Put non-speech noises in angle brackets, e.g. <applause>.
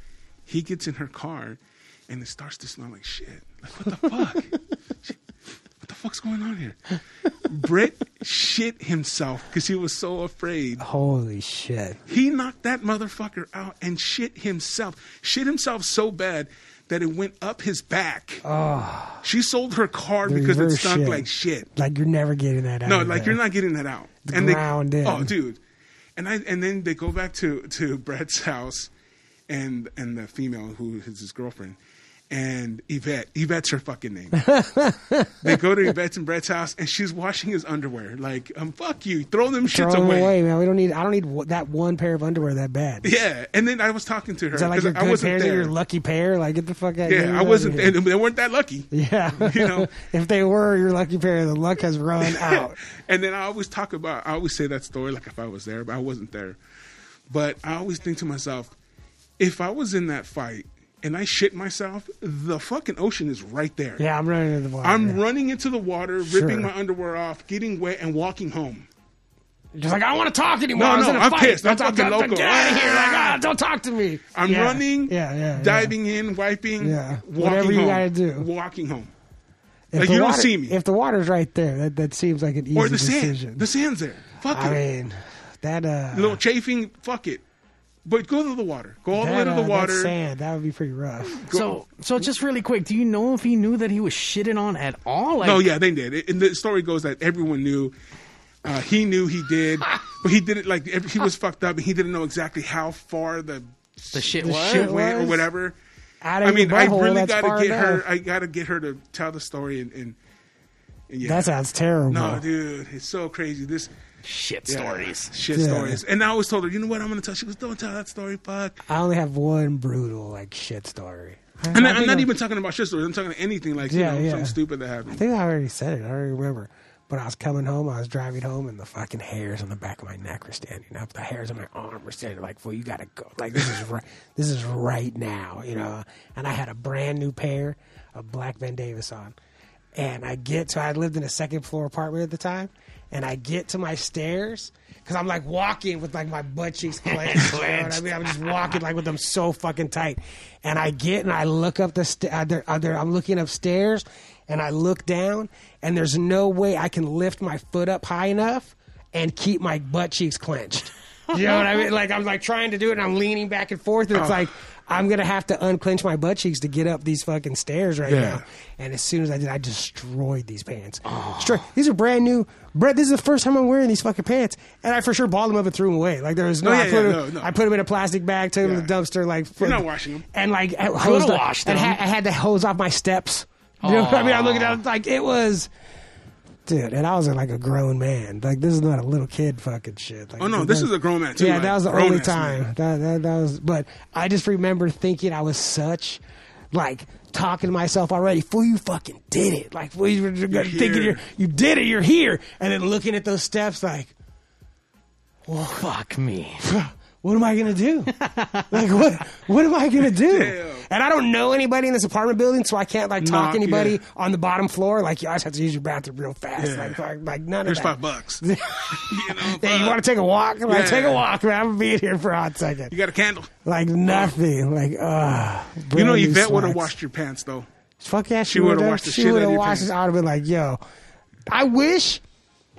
He gets in her car, and it starts to smell like shit. Like what the <laughs> fuck? She- what the fuck's going on here? Brett shit himself because he was so afraid. Holy shit. He knocked that motherfucker out and shit himself. Shit himself so bad that it went up his back. Oh, She sold her car The because it stunk shit. like shit. like you're never getting that out. No, like there. you're not getting that out. The and they, ground in. oh, dude. And I and then they go back to to Brett's house, and and the female who is his girlfriend, and Yvette. Yvette's her fucking name. <laughs> they go to Yvette's and Brett's house, and she's washing his underwear. Like, um, fuck you, throw them Throw shits them away. away, man. We don't need. I don't need w- that one pair of underwear that bad. Yeah, and then I was talking to her Is that like your I good pair? Your lucky pair? Like get the fuck out. yeah, I wasn't. they weren't that lucky. Yeah, <laughs> You know? <laughs> if they were your lucky pair, the luck has run out. and then I always talk about, I always say that story like if I was there, but I wasn't there. But I always think to myself, if I was in that fight and I shit myself, the fucking ocean is right there. Yeah, I'm running into the water. I'm running into the water, Sure. ripping my underwear off, getting wet, and walking home. just like I don't want to talk anymore. No, no, I'm fight. pissed. I'm fucking loco. Get out of here! Like, ah, don't talk to me. I'm Yeah. running, Yeah, yeah, yeah. diving in, wiping, Yeah. walking Whatever you home, gotta do. walking home. If Like, you don't see me. If the water's right there, that, that seems like an easy Or the decision. sand. The sand's there. Fuck I it. mean, that uh, A little chafing, fuck it. But go to the water. Go all the way that, to uh, the that water. sand that would be pretty rough. So, so just really quick, do you know if he knew that he was shitting on at all? Like, No, yeah, they did. It- And the story goes that everyone knew. Uh, he knew he did, <laughs> but he did it like he was fucked up, and he didn't know exactly how far the the shit The was. shit went or whatever. Out of I mean, your I really got to far get her. I got to get her to tell the story, and, and, and yeah, That sounds terrible. no, dude, it's so crazy. This Shit yeah, stories. shit Yeah. stories. And I always told her, you know what, I'm gonna tell. She goes, don't tell that story, fuck. I only have one brutal like shit story. I- And I I, am not I'm- even talking about shit stories. I'm talking anything like Yeah, you know yeah. something stupid that happened. I think I already said it. I already remember. But I was coming home. I was driving home, and the fucking hairs on the back of my neck were standing up. The hairs on my arm were standing like, "Well, you gotta go. Like this is right. <laughs> This is right now, you know." And I had a brand new pair of black Ben Davis on, and I get to. I lived in a second floor apartment at the time, and I get to my stairs because I'm like walking with like my butt cheeks <laughs> clenched. you know what I mean? I'm just walking like with them so fucking tight, and I get and I look up the st- uh, there, uh, I'm looking upstairs, and I look down, and there's no way I can lift my foot up high enough and keep my butt cheeks clenched. You know what I mean? Like I'm like trying to do it, and I'm leaning back and forth, and it's like I'm gonna have to unclench my butt cheeks to get up these fucking stairs right Yeah. now. And as soon as I did, I destroyed these pants. Destroy- These are brand new. Brett, this is the first time I'm wearing these fucking pants, and I for sure balled them up and threw them away. Like there was no. Oh, yeah, I, put yeah, them, no, no. I put them in a plastic bag, took them to the dumpster. Like You're not washing them. and like I hosed Could've off- washed and them. ha- I had to hose off my steps. You know what I mean? I'm looking at it like it was. Dude, and I was like a grown man. Like this is not a little kid fucking shit. Like, Oh, no, this is a grown man, too, Yeah, like, that was the only time. That, that that was. But I just remember thinking I was such, like talking to myself already. Fool, you fucking did it. Like fool, you were thinking you're you did it. You're here, and then looking at those steps like. Fuck me. <laughs> what am I gonna do? like what? What am I gonna do? <laughs> And I don't know anybody in this apartment building, so I can't like talk Knock, anybody yeah. on the bottom floor. Like, you just have to use your bathroom real fast. Yeah. Like, like, like none Here's of that. five bucks. <laughs> <laughs> you know, Hey, you want to take a walk? I'm like, Yeah. take a walk, man. I'm gonna be in here for a hot second. You got a candle. Like nothing. Like, uh You know, Yvette would have washed your pants though. Fuck yeah, she, She would've washed the She shit out would of have your washed pants. it. I would have been like, yo, I wish